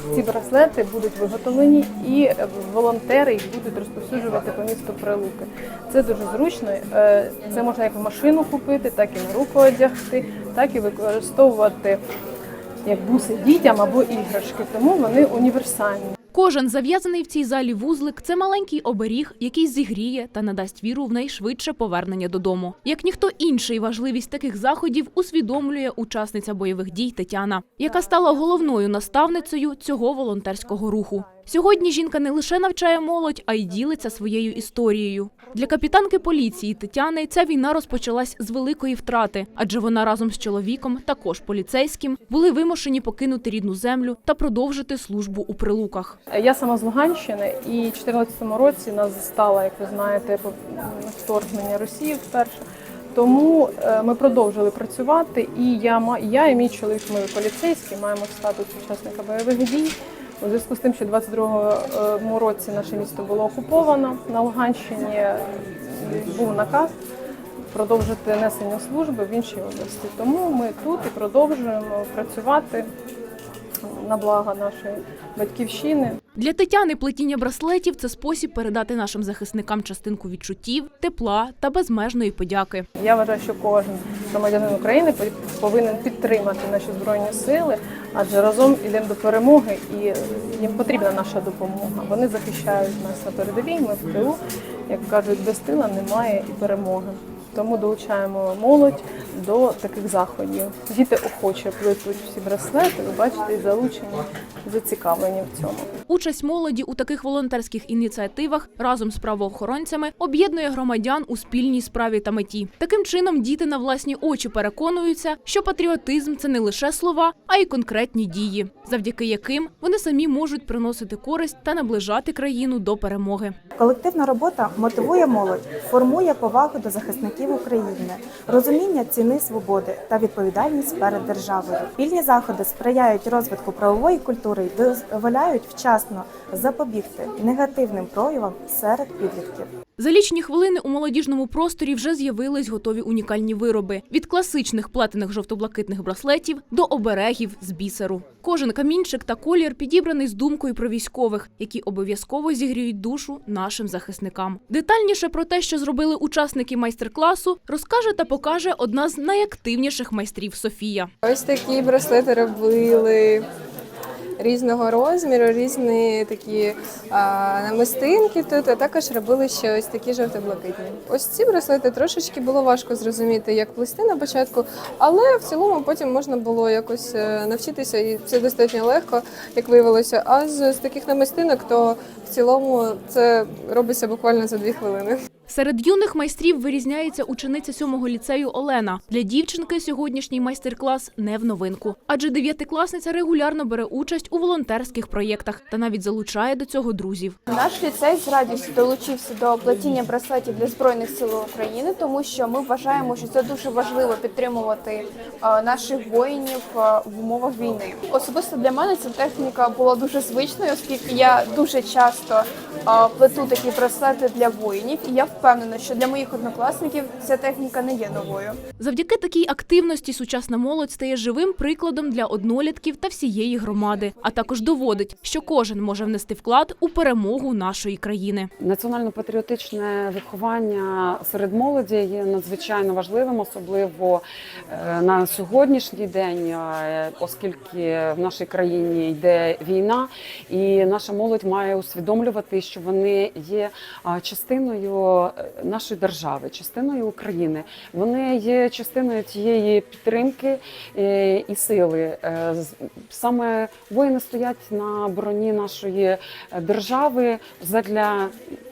Ці браслети будуть виготовлені і волонтери їх будуть розповсюджувати по місту Прилуки. Це дуже зручно. Е, Це можна як в машину купити, так і на руку одягти, так і використовувати як буси дітям або іграшки. Тому вони універсальні. Кожен зав'язаний в цій залі вузлик це маленький оберіг, який зігріє та надасть віру в найшвидше повернення додому. Як ніхто інший, важливість таких заходів усвідомлює учасниця бойових дій Тетяна, яка стала головною наставницею цього волонтерського руху. Сьогодні жінка не лише навчає молодь, а й ділиться своєю історією. Для капітанки поліції Тетяни ця війна розпочалась з великої втрати, адже вона разом з чоловіком, також поліцейським, були вимушені покинути рідну землю та продовжити службу у прилуках. Я сама з Луганщини, і в 2014 році нас застала, як ви знаєте, вторгнення Росії вперше. Тому е, ми продовжили працювати, і я я і мій чоловік, ми поліцейські, маємо статус учасника бойових дій. У зв'язку з тим, що 22-му році наше місто було окуповано на Луганщині, е, був наказ продовжити несення служби в іншій області. Тому ми тут і продовжуємо працювати на благо нашої батьківщини. Для Тетяни плетіння браслетів це спосіб передати нашим захисникам частинку відчуттів, тепла та безмежної подяки. Я вважаю, що кожен громадянин України по- повинен підтримати наші збройні сили, адже разом йдемо до перемоги, і їм потрібна наша допомога. Вони захищають нас на передовій. Ми в тилу, як кажуть, без тила немає і перемоги. Тому долучаємо молодь до таких заходів. Діти охоче плетуть всі браслети. Ви бачите, і залучені, зацікавлені в цьому. Участь молоді у таких волонтерських ініціативах разом з правоохоронцями об'єднує громадян у спільній справі та меті. Таким чином діти на власні очі переконуються, що патріотизм це не лише слова, а й конкретні дії, завдяки яким вони самі можуть приносити користь та наближати країну до перемоги. Колективна робота мотивує молодь, формує повагу до захисників України, розуміння ціни свободи та відповідальність перед державою. Пільні заходи сприяють розвитку правової культури і дозволяють вчасно запобігти негативним проявам серед підлітків. За лічні хвилини у молодіжному просторі вже з'явились готові унікальні вироби від класичних плетених жовто-блакитних браслетів до оберегів з бісеру. Кожен камінчик та колір підібраний з думкою про військових, які обов'язково зігріють душу нашим захисникам. Детальніше про те, що зробили учасники майстер-класу, розкаже та покаже одна з найактивніших майстрів Софія. Ось такі браслети робили різного розміру, різні такі а, намистинки тут, а також робили ще ось такі жовто-блакитні. Ось ці браслети трошечки було важко зрозуміти, як плести на початку, але в цілому потім можна було якось е, навчитися, і це достатньо легко, як виявилося. А з, з таких намистинок, то в цілому це робиться буквально за дві хвилини. Серед юних майстрів вирізняється учениця сьомого ліцею Олена. Для дівчинки сьогоднішній майстер-клас не в новинку, адже дев'ятикласниця регулярно бере участь у волонтерських проєктах та навіть залучає до цього друзів. Наш ліцей з радістю долучився до плетіння браслетів для збройних сил України, тому що ми вважаємо, що це дуже важливо підтримувати е, наших воїнів е, в умовах війни. Особисто для мене ця техніка була дуже звичною, оскільки я дуже часто е, плету такі браслети для воїнів, і я впевнена, що для моїх однокласників ця техніка не є новою. Завдяки такій активності сучасна молодь стає живим прикладом для однолітків та всієї громади, а також доводить, що кожен може внести вклад у перемогу нашої країни. Національно-патріотичне виховання серед молоді є надзвичайно важливим, особливо е, на сьогоднішній день, е, оскільки в нашій країні йде війна, і наша молодь має усвідомлювати, що вони є частиною нашої держави, частиною України. Вони є частиною тієї підтримки е, і сили. Е, Саме воїни стоять на броні нашої е, держави задля